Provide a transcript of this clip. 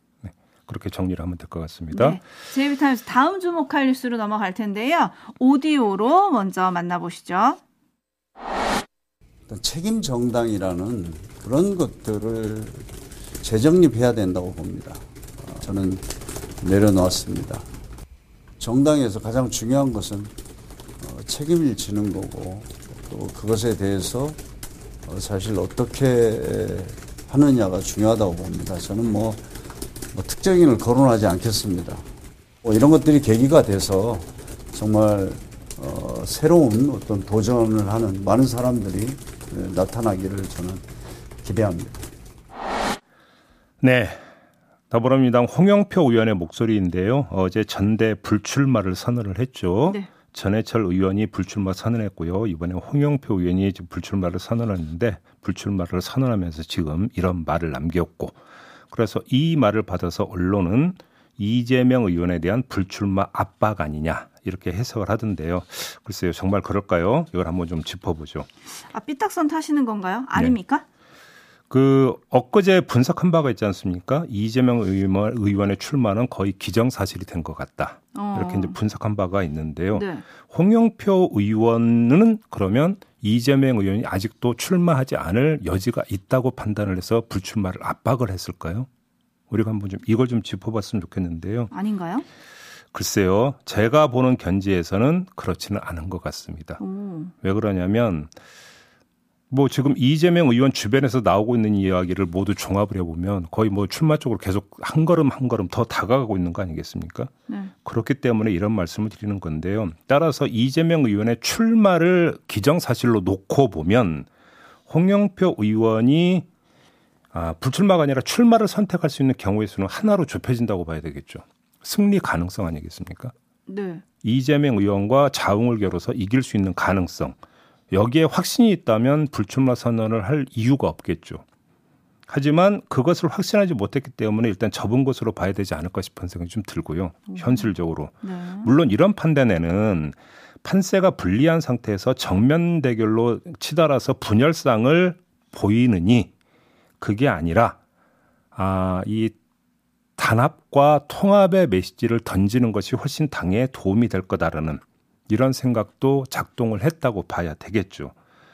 네. 그렇게 정리를 하면 될 것 같습니다. 네. 제이비타임스 다음 주목할 뉴스로 넘어갈 텐데요. 오디오로 먼저 만나보시죠. 책임 정당이라는 그런 것들을 재정립해야 된다고 봅니다. 저는 내려놓았습니다. 정당에서 가장 중요한 것은 어, 책임을 지는 거고 또 그것에 대해서 어, 사실 어떻게 하느냐가 중요하다고 봅니다. 저는 뭐, 뭐 특정인을 거론하지 않겠습니다. 뭐 이런 것들이 계기가 돼서 정말 어, 새로운 어떤 도전을 하는 많은 사람들이 나타나기를 저는 기대합니다. 네. 더불어민주당 홍영표 의원의 목소리인데요. 어제 전대 불출마를 선언을 했죠. 네. 전해철 의원이 불출마 선언했고요. 이번에 홍영표 의원이 불출마를 선언했는데 불출마를 선언하면서 지금 이런 말을 남겼고 그래서 이 말을 받아서 언론은 이재명 의원에 대한 불출마 압박 아니냐 이렇게 해석을 하던데요. 글쎄요, 정말 그럴까요? 이걸 한번 좀 짚어보죠. 아, 삐딱선 타시는 건가요? 아닙니까? 네. 그 엊그제 분석한 바가 있지 않습니까? 이재명 의원, 의원의 출마는 거의 기정사실이 된 것 같다. 어. 이렇게 이제 분석한 바가 있는데요. 네. 홍영표 의원은 그러면 이재명 의원이 아직도 출마하지 않을 여지가 있다고 판단을 해서 불출마를 압박을 했을까요? 우리가 한번 좀 이걸 좀 짚어봤으면 좋겠는데요. 아닌가요? 글쎄요. 제가 보는 견지에서는 그렇지는 않은 것 같습니다. 오. 왜 그러냐면 뭐 지금 이재명 의원 주변에서 나오고 있는 이야기를 모두 종합을 해보면 거의 뭐 출마 쪽으로 계속 한 걸음 한 걸음 더 다가가고 있는 거 아니겠습니까? 네. 그렇기 때문에 이런 말씀을 드리는 건데요. 따라서 이재명 의원의 출마를 기정사실로 놓고 보면 홍영표 의원이 아, 불출마가 아니라 출마를 선택할 수 있는 경우의 수는 하나로 좁혀진다고 봐야 되겠죠. 승리 가능성 아니겠습니까? 네. 이재명 의원과 자웅을 겨뤄서 이길 수 있는 가능성. 여기에 확신이 있다면 불출마 선언을 할 이유가 없겠죠. 하지만 그것을 확신하지 못했기 때문에 일단 접은 것으로 봐야 되지 않을까 싶은 생각이 좀 들고요. 음. 현실적으로. 네. 물론 이런 판단에는 판세가 불리한 상태에서 정면 대결로 치달아서 분열상을 보이느니 그게 아니라 아, 이 단합과 통합의 메시지를 던지는 것이 훨씬 당에 도움이 될 거다라는 이런 생각도 작동을 했다고 봐야 되겠죠.